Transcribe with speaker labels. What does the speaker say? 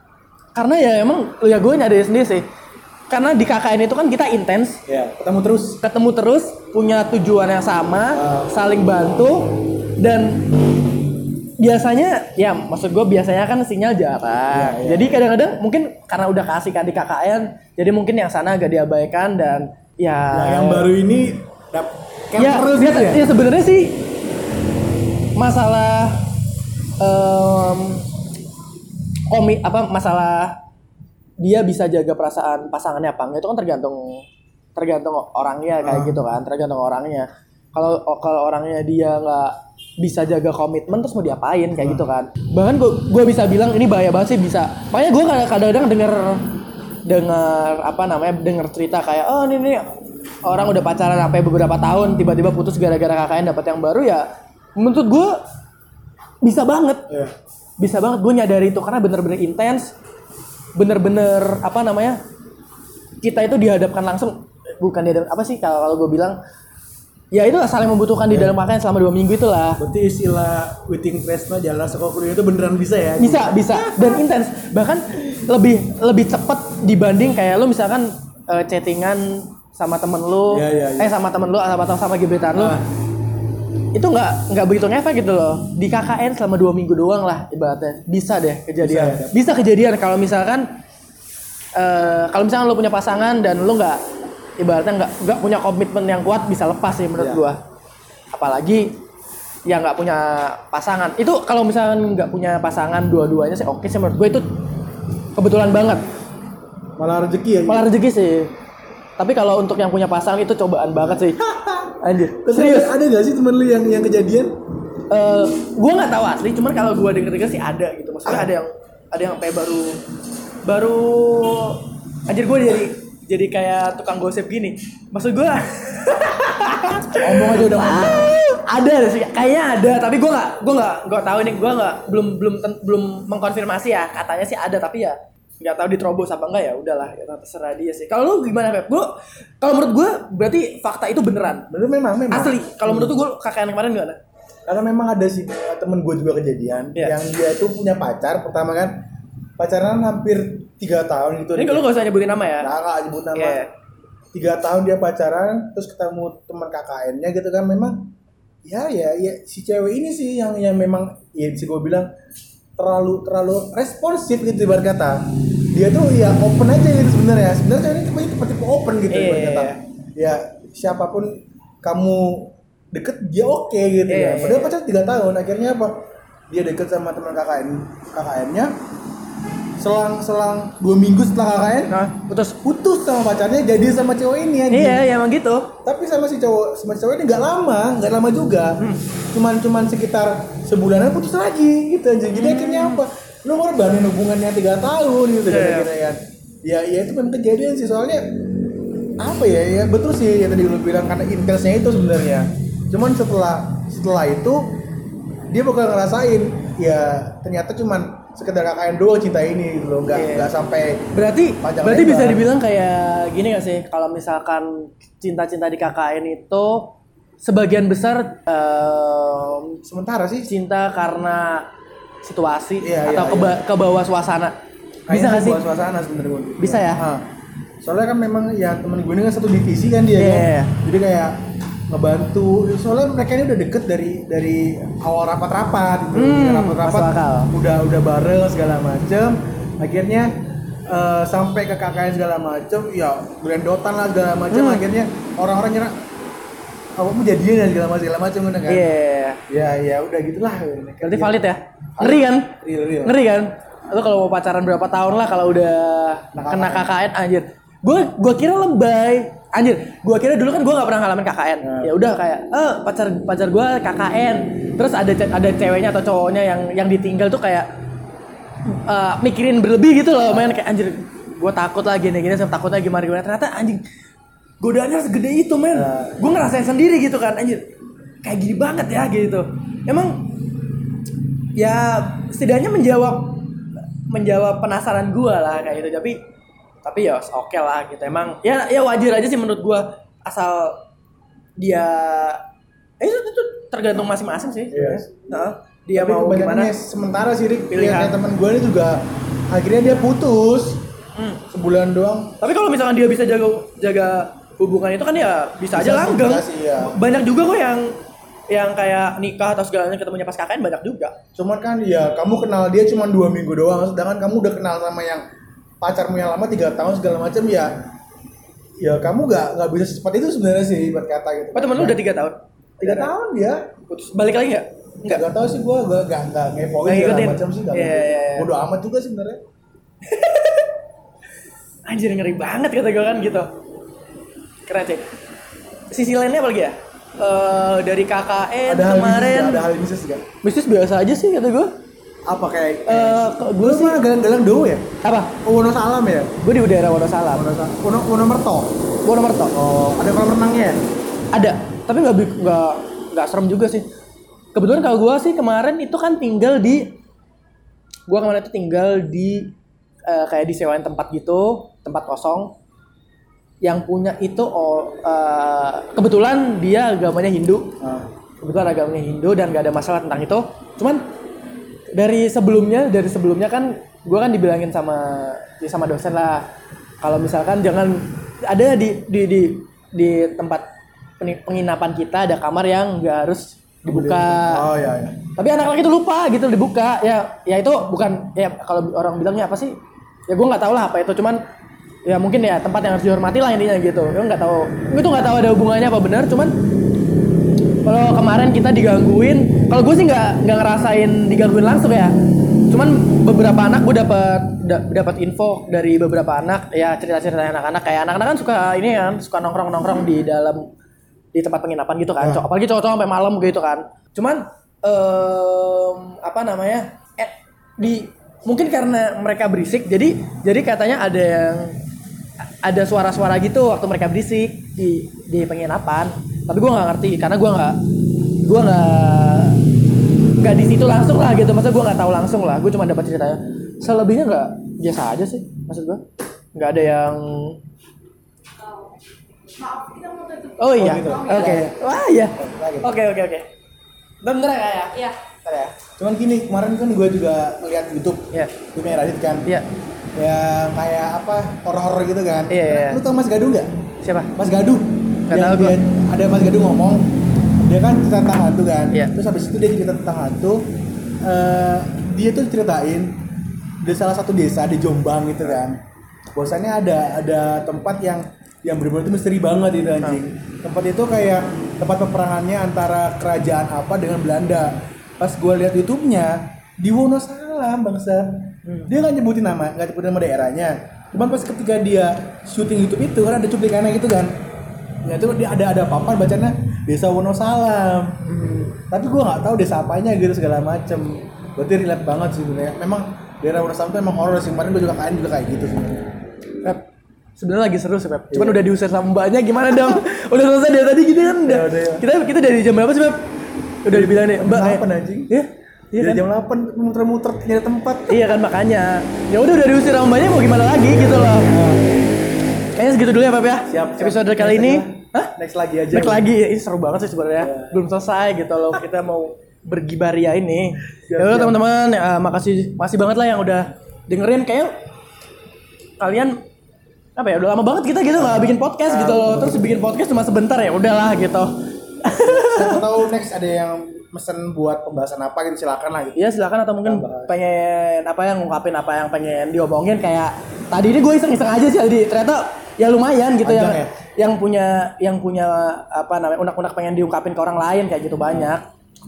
Speaker 1: karena ya emang ya gue nyadar sendiri sih karena di KKN itu kan kita intens
Speaker 2: ya ketemu terus
Speaker 1: ketemu terus punya tujuan yang sama
Speaker 2: Ah.
Speaker 1: saling bantu dan biasanya ya maksud gue biasanya kan sinyal jarang
Speaker 2: Iya, iya.
Speaker 1: jadi kadang-kadang mungkin karena udah kasih kan di KKN jadi mungkin yang sana agak diabaikan dan ya
Speaker 2: Nah, yang baru ini dap- kayak
Speaker 1: ya,
Speaker 2: terus
Speaker 1: ya,
Speaker 2: gitu ya
Speaker 1: ya sebenarnya sih masalah em, komi apa masalah dia bisa jaga perasaan pasangannya apa enggak itu kan tergantung tergantung orangnya kayak
Speaker 2: Ah.
Speaker 1: gitu kan tergantung orangnya kalau oh, kalau orangnya dia nggak bisa jaga komitmen terus mau diapain kayak gitu kan bahkan gua gua bisa bilang ini bahaya banget sih bisa makanya gua kadang- kadang-kadang denger dengar apa namanya denger cerita kayak oh ini nih orang udah pacaran sampai beberapa tahun tiba-tiba putus gara-gara kakaknya dapat yang baru ya menurut gua bisa banget
Speaker 2: Iya.
Speaker 1: bisa banget gue nyadari itu karena bener-bener intens bener-bener apa namanya kita itu dihadapkan langsung bukan dihadap apa sih kalau kalau gue bilang ya itu saling membutuhkan di dalam pakaian selama dua minggu itulah
Speaker 2: berarti istilah waiting Tresno jalan sekolah kuliah itu beneran bisa ya
Speaker 1: bisa bisa dan intens bahkan lebih lebih cepet dibanding kayak lo misalkan eh, chattingan sama temen lo
Speaker 2: Iya, iya, iya.
Speaker 1: eh sama temen lo sama sama gebetan lo
Speaker 2: Ah,
Speaker 1: itu nggak nggak begitu ngefek gitu loh di KKN selama dua minggu doang lah ibaratnya bisa deh kejadian
Speaker 2: Bisa
Speaker 1: bisa,
Speaker 2: ya.
Speaker 1: kejadian kalau misalkan eh kalau misalkan lo punya pasangan dan lo nggak ibaratnya nggak nggak punya komitmen yang kuat bisa lepas sih menurut
Speaker 2: Iya.
Speaker 1: gua apalagi yang nggak punya pasangan itu kalau misalkan nggak punya pasangan dua-duanya sih oke sih menurut gue itu kebetulan banget
Speaker 2: malah rezeki ya
Speaker 1: malah rezeki sih tapi kalau untuk yang punya pasangan itu cobaan banget sih anjir
Speaker 2: Tapi
Speaker 1: serius
Speaker 2: ada, ada gak sih temen lu yang yang kejadian
Speaker 1: eh gue nggak tahu asli, cuman kalau gue denger-denger sih ada gitu. Maksudnya ada yang ada yang sampai baru baru anjir gue jadi jadi kayak tukang gosip gini. Maksud gue
Speaker 2: ngomong aja udah ngomong
Speaker 1: ada sih, kayaknya ada. Tapi gue nggak gue nggak gue tahu ini gue nggak belum belum ten- belum mengkonfirmasi ya. Katanya sih ada tapi ya nggak tahu diterobos apa enggak ya udahlah ya terserah dia sih kalau lu gimana Pep? Gue kalau menurut gue berarti fakta itu beneran
Speaker 2: bener memang memang
Speaker 1: asli kalau menurut gue kakak yang kemarin gimana?
Speaker 2: karena memang ada si eh, temen gue juga kejadian
Speaker 1: Iya.
Speaker 2: yang dia itu punya pacar pertama kan pacaran hampir tiga tahun gitu
Speaker 1: Ini kalau gak usah nyebutin nama ya.
Speaker 2: kakak nyebut nama
Speaker 1: Iya.
Speaker 2: tiga tahun dia pacaran terus ketemu teman KKN-nya gitu kan memang ya ya ya si cewek ini sih yang yang memang ya si gue bilang terlalu terlalu responsif gitu ibarat kata dia tuh ya open aja gitu sebenarnya sebenarnya cewek ini tipe tipe, tipe open gitu
Speaker 1: Iya,
Speaker 2: ibarat
Speaker 1: iya,
Speaker 2: kata
Speaker 1: iya.
Speaker 2: ya siapapun kamu deket dia oke gitu
Speaker 1: Iya,
Speaker 2: ya
Speaker 1: iya,
Speaker 2: padahal
Speaker 1: iya.
Speaker 2: pacaran tiga tahun akhirnya apa dia deket sama teman KKN KKN-nya selang selang dua minggu setelah KKN
Speaker 1: Nah, putus.
Speaker 2: putus sama pacarnya jadi sama cewek ini anjing.
Speaker 1: Iya, ya emang gitu.
Speaker 2: Tapi sama si cowok sama si cowok ini nggak lama, nggak lama juga. Cuman cuman sekitar sebulanan putus lagi gitu anjing. Jadi akhirnya apa? Lu ngorbanin hubungannya tiga tahun gitu
Speaker 1: Iya,
Speaker 2: kan
Speaker 1: iya.
Speaker 2: akhirnya kan. Ya ya itu memang kejadian sih soalnya apa ya ya betul sih ya tadi lu bilang karena intensnya itu sebenarnya. Cuman setelah setelah itu dia bakal ngerasain ya ternyata cuman sekedar KKN doang cinta ini gitu loh nggak
Speaker 1: Iya.
Speaker 2: nggak sampai
Speaker 1: Berarti
Speaker 2: Panjang
Speaker 1: berarti
Speaker 2: lebar.
Speaker 1: bisa dibilang kayak gini gak sih kalau misalkan cinta-cinta di KKN itu sebagian besar em,
Speaker 2: sementara sih
Speaker 1: cinta karena situasi
Speaker 2: Iya,
Speaker 1: atau
Speaker 2: iya,
Speaker 1: keba ke bawah suasana. Bisa
Speaker 2: Kayaknya
Speaker 1: gak sih?
Speaker 2: buat suasana sebenarnya gue.
Speaker 1: Bisa ya?
Speaker 2: Ah. Soalnya kan memang ya temen gue ini kan satu divisi kan dia
Speaker 1: Iya,
Speaker 2: kan.
Speaker 1: iya, iya.
Speaker 2: Jadi kayak ngebantu. Soalnya mereka ini udah deket dari dari awal rapat-rapat gitu.
Speaker 1: Hmm,
Speaker 2: Udah rapat-rapat
Speaker 1: masuk akal.
Speaker 2: udah udah bareng segala macem. Akhirnya eh, sampai ke kakaknya segala macem, ya grandotan lah segala macem.
Speaker 1: Hmm.
Speaker 2: Akhirnya orang-orang nyerang apa mau jadian dan segala macam segala macam gitu kan.
Speaker 1: Iya.
Speaker 2: Ya ya udah gitulah.
Speaker 1: Berarti
Speaker 2: Iya.
Speaker 1: valid ya? Ngeri kan?
Speaker 2: Real real.
Speaker 1: Ngeri kan? Lu kalau mau pacaran berapa tahun lah kalau udah
Speaker 2: Nah,
Speaker 1: kena KKN anjir. Gue gua kira lebay. Anjir, gua kira dulu kan gua nggak pernah ngalamin KKN.
Speaker 2: Nah.
Speaker 1: Ya udah kayak eh pacar pacar gua KKN. Terus ada ce- ada ceweknya atau cowoknya yang yang ditinggal tuh kayak eh, mikirin berlebih gitu loh, main kayak anjir gua takut lah gini-gini saya takutnya gimana gimana ternyata anjing godaannya segede itu men
Speaker 2: Nah.
Speaker 1: gue ngerasain sendiri gitu kan anjir kayak gini banget ya gitu emang ya setidaknya menjawab menjawab penasaran gua lah kayak gitu tapi tapi ya oke lah gitu emang ya ya wajar aja sih menurut gua asal dia eh, itu, itu tergantung masing-masing sih
Speaker 2: Iya.
Speaker 1: Heeh. dia
Speaker 2: Tapi
Speaker 1: mau gimana
Speaker 2: kebanyakannya
Speaker 1: Iya.
Speaker 2: sementara sih Rik
Speaker 1: Pilihan.
Speaker 2: pilihannya teman gue ini juga akhirnya dia putus
Speaker 1: Hmm.
Speaker 2: sebulan doang
Speaker 1: tapi kalau misalkan dia bisa jaga jaga hubungan itu kan ya bisa,
Speaker 2: Bisa
Speaker 1: aja langgeng
Speaker 2: komunikasi, iya.
Speaker 1: banyak juga kok yang yang kayak nikah atau segalanya ketemunya pas KKN banyak juga
Speaker 2: cuman kan ya kamu kenal dia cuma dua minggu doang sedangkan kamu udah kenal sama yang pacarmu yang lama tiga tahun segala macam ya ya kamu nggak nggak bisa secepat itu sebenarnya sih buat kata gitu
Speaker 1: apa Oh, temen lu udah tiga tahun
Speaker 2: tiga tahun dia
Speaker 1: putus balik lagi nggak
Speaker 2: nggak nggak tahu sih gue nggak nggak nggak ngepoin
Speaker 1: Nggak
Speaker 2: segala
Speaker 1: ngikutin.
Speaker 2: macam sih nggak
Speaker 1: Iya,
Speaker 2: ngikutin.
Speaker 1: iya, iya.
Speaker 2: bodoh amat juga sebenarnya
Speaker 1: anjir ngeri banget kata gue kan gitu keren sih sisi lainnya apa lagi ya Eh, dari KKN
Speaker 2: ada hal
Speaker 1: kemarin
Speaker 2: bisnis nggak? ada hal bisnis nggak
Speaker 1: bisnis biasa aja sih kata gue
Speaker 2: apa kayak
Speaker 1: Eh, kok gue
Speaker 2: lu
Speaker 1: sih
Speaker 2: mah galang-galang doang ya
Speaker 1: apa
Speaker 2: Oh, Wonosalam ya
Speaker 1: gue di daerah Wonosalam
Speaker 2: Wonosalam Wono Wonomerto
Speaker 1: Wonomerto
Speaker 2: Oh, ada kolam renangnya ya?
Speaker 1: ada tapi nggak bi- nggak nggak serem juga sih kebetulan kalau gue sih kemarin itu kan tinggal di gue kemarin itu tinggal di eh, kayak disewain tempat gitu tempat kosong yang punya itu oh, eh, kebetulan dia agamanya Hindu
Speaker 2: Ah,
Speaker 1: kebetulan agamanya Hindu dan gak ada masalah tentang itu. Cuman dari sebelumnya, dari sebelumnya kan gue kan dibilangin sama ya sama dosen lah, kalau misalkan jangan ada di di di, di tempat peni- penginapan kita ada kamar yang nggak harus dibuka.
Speaker 2: Oh iya iya.
Speaker 1: Tapi anak-anak itu lupa gitu dibuka. Ya ya itu bukan ya kalau orang bilangnya apa sih? Ya gue nggak tahu lah apa itu. Cuman ya mungkin ya tempat yang harus dihormati lah intinya gitu. Gue nggak tahu. Gue tuh nggak tahu ada hubungannya apa benar. Cuman kalau kemarin kita digangguin kalau gue sih nggak nggak ngerasain digangguin langsung ya cuman beberapa anak gue dapat da- dapat info dari beberapa anak ya cerita cerita anak-anak kayak anak-anak kan suka ini kan suka nongkrong nongkrong di dalam di tempat penginapan gitu kan Cowok- apalagi cowok-cowok sampai malam gitu kan cuman em, apa namanya eh, di mungkin karena mereka berisik jadi jadi katanya ada yang ada suara-suara gitu waktu mereka berisik di di penginapan tapi gue nggak ngerti karena gue nggak gue nggak nggak di situ langsung lah gitu masa gue nggak tahu langsung lah gue cuma dapat ceritanya selebihnya nggak biasa aja sih maksud gue nggak ada yang Oh iya, oke. Wah iya, oke oke oke. Bentar, bentar ya, Kak, ya.
Speaker 3: Iya.
Speaker 1: Bentar ya.
Speaker 2: Cuman gini, kemarin kan gue juga ngeliat YouTube.
Speaker 1: Iya.
Speaker 2: YouTube-nya Radit kan.
Speaker 1: Iya.
Speaker 2: Yang kayak apa, horor-horor gitu kan.
Speaker 1: Iya, iya, iya.
Speaker 2: Lu tau Mas Gaduh nggak?
Speaker 1: Siapa?
Speaker 2: Mas Gaduh.
Speaker 1: Nggak
Speaker 2: Yang
Speaker 1: tahu gua.
Speaker 2: dia- Ada Mas Gaduh ngomong. Dia kan cerita tentang hantu kan.
Speaker 1: Iya.
Speaker 2: Terus habis itu dia cerita tentang hantu. Eh, dia tuh ceritain di salah satu desa di Jombang gitu kan. Bahwasannya ada ada tempat yang yang benar-benar itu misteri banget itu anjing. Tempat itu kayak tempat peperangannya antara kerajaan apa dengan Belanda. Pas gue lihat YouTube-nya di Wonosalam bangsa. Dia nggak nyebutin nama, nggak nyebutin nama daerahnya. Cuman pas ketika dia syuting YouTube itu kan ada cuplikannya gitu kan. Ya itu dia ada ada papan bacanya Desa Wonosalam. Tapi gue nggak tahu desa apanya gitu segala macem. Berarti relate banget sih sebenarnya. Memang daerah Wonosalam tuh emang horor sih. Kemarin gue juga kain juga kayak gitu sebenarnya.
Speaker 1: Pep, sebenarnya lagi seru sih Pep. Cuman
Speaker 2: Iya.
Speaker 1: udah diusir sama mbaknya gimana dong? udah selesai dari tadi gitu kan udah.
Speaker 2: Ya udah, ya.
Speaker 1: Kita kita dari jam berapa sih Pep? Udah dibilang nih,
Speaker 2: eh,
Speaker 1: Mbak. kayak-
Speaker 2: Delapan, anjing.
Speaker 1: Iya. Iya
Speaker 2: Dari
Speaker 1: kan?
Speaker 2: jam 8 muter-muter nyari tempat.
Speaker 1: Iya kan makanya. Ya udah udah diusir sama mbaknya mau gimana lagi gitu loh.
Speaker 2: Iya.
Speaker 1: Kayaknya segitu dulu ya Pep ya. Episode kali
Speaker 2: Next
Speaker 1: ini.
Speaker 2: lagi lah.
Speaker 1: Hah?
Speaker 2: Next lagi aja.
Speaker 1: Back lagi ini seru banget sih sebenarnya.
Speaker 2: Iya.
Speaker 1: Belum selesai gitu loh. Kita mau bergibaria ini.
Speaker 2: Siap,
Speaker 1: Ya udah
Speaker 2: siap.
Speaker 1: teman-teman, ya, makasih makasih banget lah yang udah dengerin kayak kalian apa ya udah lama banget kita gitu nggak bikin podcast gitu loh terus bikin podcast cuma sebentar ya udahlah gitu
Speaker 2: Siapa tahu next ada yang mesen buat pembahasan apa gitu silakan lah gitu.
Speaker 1: ya silakan atau mungkin
Speaker 2: Tambah.
Speaker 1: pengen apa yang ngungkapin apa yang pengen diomongin kayak tadi ini gue iseng-iseng aja sih Aldi ternyata ya lumayan gitu
Speaker 2: Panjang
Speaker 1: yang
Speaker 2: ya?
Speaker 1: yang punya yang punya apa namanya unak-unak pengen diungkapin ke orang lain kayak gitu banyak